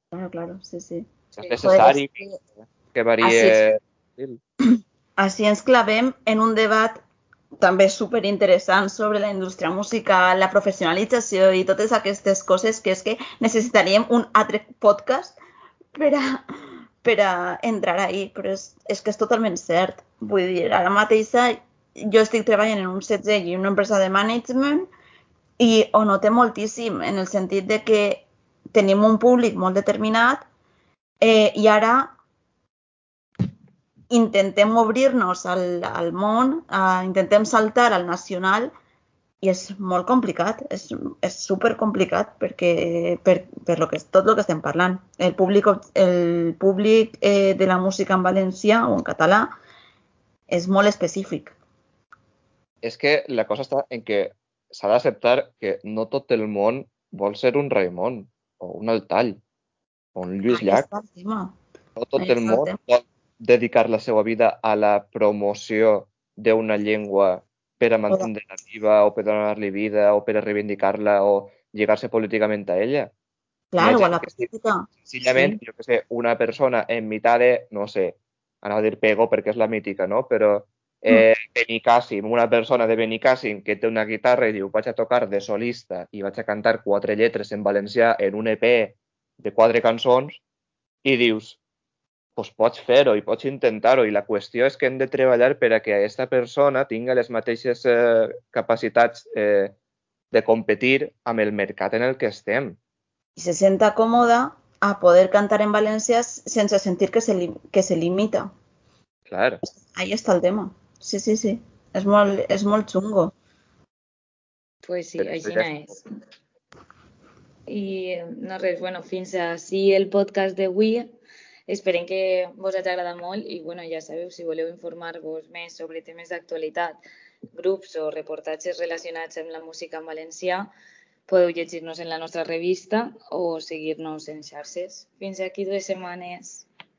Claro, claro, sí, sí. és Sí. necessari Joder, és que varie... Així Així ens clavem en un debat també super interessant sobre la indústria musical, la professionalització i totes aquestes coses que és que necessitaríem un altre podcast per a, per a entrar ahí, però és, és que és totalment cert. Vull dir, ara mateix jo estic treballant en un setzer i una empresa de management i ho notem moltíssim en el sentit de que tenim un públic molt determinat eh, i ara intentem obrir-nos al, al món, uh, intentem saltar al nacional i és molt complicat, és, és super complicat perquè per, per lo que, tot el que estem parlant. El públic, el públic eh, de la música en valencià o en català és molt específic. És que la cosa està en que s'ha d'acceptar que no tot el món vol ser un Raimon o un Altall o un Lluís Llach. No tot el món vol dedicar la seva vida a la promoció d'una llengua per a mantenir-la viva o per donar-li vida o per a reivindicar-la o lligar-se políticament a ella. Claro, o a la política. Senzillament, sí. jo que sé, una persona en mitad de, no sé, anava a dir pego perquè és la mítica, no? Però eh, mm. Benicàssim, una persona de Benicàssim que té una guitarra i diu vaig a tocar de solista i vaig a cantar quatre lletres en valencià en un EP de quatre cançons i dius, pues pots fer-ho i pots intentar-ho i la qüestió és que hem de treballar per a que aquesta persona tingui les mateixes eh, capacitats eh, de competir amb el mercat en el que estem. I se senta còmoda a poder cantar en valencià sense sentir que se, li, que se limita. Clar. Ahí està el tema. Sí, sí, sí. És molt, és molt xungo. Pues sí, així és. I no res, bueno, fins així el podcast d'avui. Esperem que vos hagi agradat molt i bueno, ja sabeu, si voleu informar-vos més sobre temes d'actualitat, grups o reportatges relacionats amb la música en valencià, podeu llegir-nos en la nostra revista o seguir-nos en xarxes. Fins aquí dues setmanes.